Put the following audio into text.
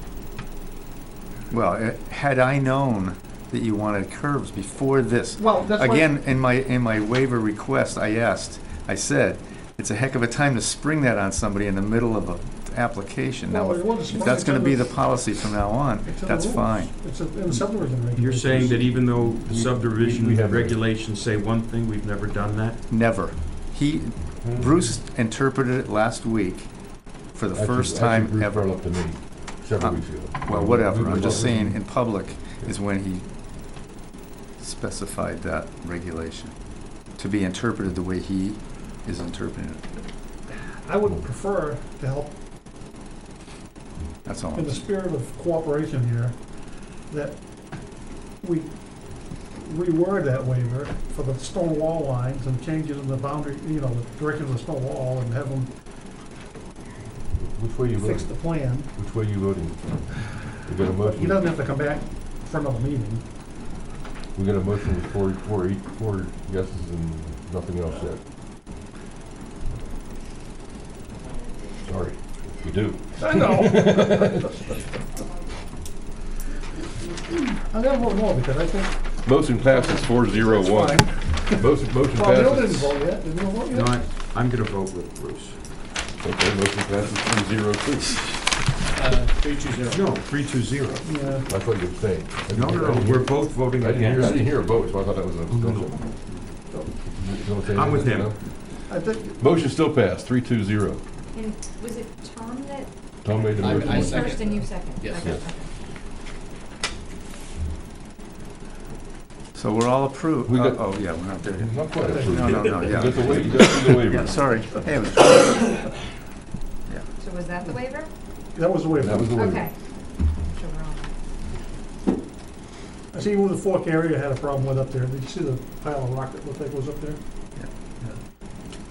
Well, eh, had I known that you wanted curves before this, Well, that's Again, in my, in my waiver request, I asked, I said, it's a heck of a time to spring that on somebody in the middle of a application. Now, if that's gonna be the policy from now on, that's fine. It's in the subdivision regulations. You're saying that even though the We- subdivision we have- regulations say one thing, we've never done that? Never. He, Bruce interpreted it last week for the Actually- first actually, time Bruce brought ever. it up to me several Uh, weeks ago. Well, whatever, I'm just Well, saying, in public is when he specified that regulation to be interpreted the way he is interpreting it. I would prefer to help That's all. in the spirit of cooperation here, that we reword that waiver for the stone wall lines and changes in the boundary, you know, the direction of the stone wall and have them Which way you fix the voting? plan. Which way you voting? We got a He motion, doesn't have to come back for another meeting. we got a motion with four, four, eight, four yeses and nothing else yet. Sorry, we do. I know. I got one more because I think Motion passes four zero it's fine. Motion, motion Well, Bill didn't passes. vote yet, did Bill vote No, yet? I, I'm gonna vote with Bruce. Okay, motion passes three zero two. Uh, three, two, zero. No, three two zero. Yeah, I thought you were saying. I didn't No, hear- no, I no, didn't we're hear- both voting I didn't hear, I didn't against. hear a vote, so I thought that was a no, no. discussion. You don't say I'm with anything, him. I think, no? Motion still passed, three two zero. And was it Tom that, Tom made the I- motion. I you second. first and you second? Yes. Okay, Yes. okay. So we're all approved. We Oh, got- oh, yeah, we're not there yet. Not quite approved. No, no, no, You yeah. got the wa- you got the waiver. Yeah, sorry. Hey, it was- So was that the waiver? that was the way. That was the Okay. waiver. So we're on. I see even the fork area had a problem with up there. Did you see the pile of rock that looked like it was up there?